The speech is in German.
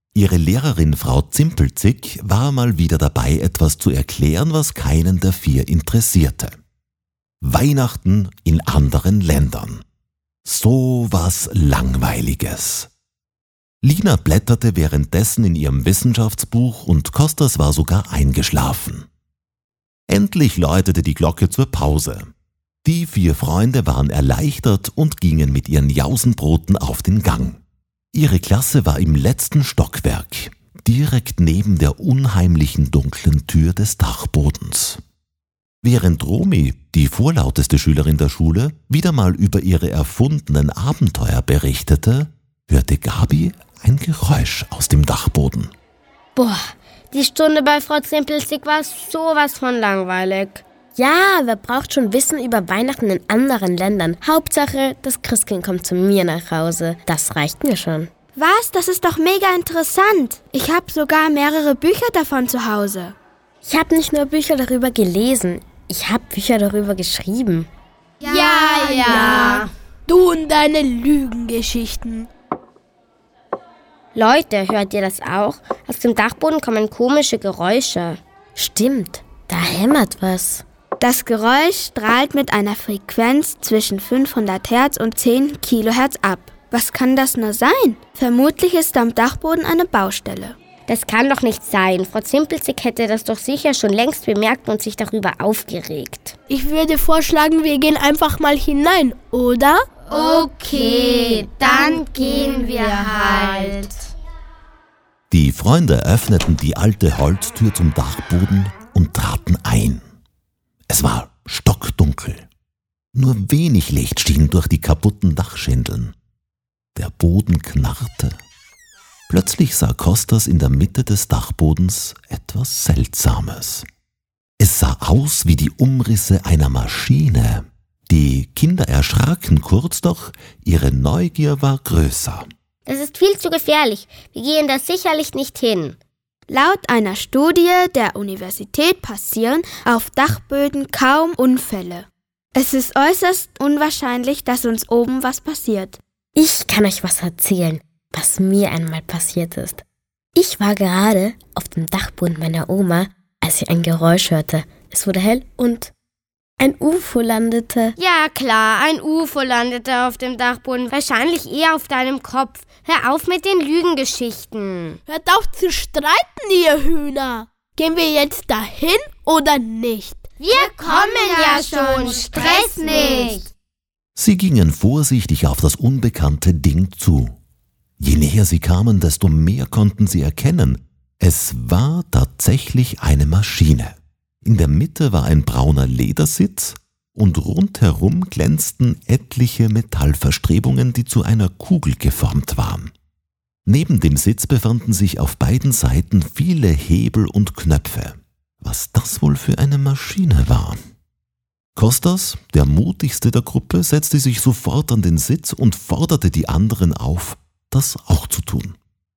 Ihre Lehrerin Frau Zimpelzig war mal wieder dabei, etwas zu erklären, was keinen der vier interessierte. Weihnachten in anderen Ländern. So was Langweiliges. Lina blätterte währenddessen in ihrem Wissenschaftsbuch und Kostas war sogar eingeschlafen. Endlich läutete die Glocke zur Pause. Die vier Freunde waren erleichtert und gingen mit ihren Jausenbroten auf den Gang. Ihre Klasse war im letzten Stockwerk, direkt neben der unheimlichen dunklen Tür des Dachbodens. Während Romy, die vorlauteste Schülerin der Schule, wieder mal über ihre erfundenen Abenteuer berichtete, hörte Gabi ein Geräusch aus dem Dachboden. Boah, die Stunde bei Frau Zimpelsig war sowas von langweilig. Ja, wer braucht schon Wissen über Weihnachten in anderen Ländern? Hauptsache, das Christkind kommt zu mir nach Hause. Das reicht mir schon. Was? Das ist doch mega interessant. Ich habe sogar mehrere Bücher davon zu Hause. Ich habe nicht nur Bücher darüber gelesen, ich habe Bücher darüber geschrieben. Ja, ja. ja. Du und deine Lügengeschichten. Leute, hört ihr das auch? Aus dem Dachboden kommen komische Geräusche. Stimmt, da hämmert was. Das Geräusch strahlt mit einer Frequenz zwischen 500 Hertz und 10 Kilohertz ab. Was kann das nur sein? Vermutlich ist am Dachboden eine Baustelle. Das kann doch nicht sein. Frau Zimpelzig hätte das doch sicher schon längst bemerkt und sich darüber aufgeregt. Ich würde vorschlagen, wir gehen einfach mal hinein, oder? Okay, dann gehen wir halt. Die Freunde öffneten die alte Holztür zum Dachboden und traten ein. Es war stockdunkel. Nur wenig Licht schien durch die kaputten Dachschindeln. Der Boden knarrte. Plötzlich sah Kostas in der Mitte des Dachbodens etwas Seltsames. Es sah aus wie die Umrisse einer Maschine. Die Kinder erschraken kurz, doch ihre Neugier war größer. Das ist viel zu gefährlich. Wir gehen da sicherlich nicht hin. Laut einer Studie der Universität passieren auf Dachböden kaum Unfälle. Es ist äußerst unwahrscheinlich, dass uns oben was passiert. Ich kann euch was erzählen, was mir einmal passiert ist. Ich war gerade auf dem Dachboden meiner Oma, als ich ein Geräusch hörte. Es wurde hell und ein UFO landete. Ja, klar, ein UFO landete auf dem Dachboden. Wahrscheinlich eher auf deinem Kopf. Hör auf mit den Lügengeschichten. Hört auf zu streiten, ihr Hühner. Gehen wir jetzt dahin oder nicht? Wir kommen ja schon. Stress nicht. Sie gingen vorsichtig auf das unbekannte Ding zu. Je näher sie kamen, desto mehr konnten sie erkennen. Es war tatsächlich eine Maschine. In der Mitte war ein brauner Ledersitz und rundherum glänzten etliche Metallverstrebungen, die zu einer Kugel geformt waren. Neben dem Sitz befanden sich auf beiden Seiten viele Hebel und Knöpfe. Was das wohl für eine Maschine war? Kostas, der mutigste der Gruppe, setzte sich sofort an den Sitz und forderte die anderen auf, das auch zu tun.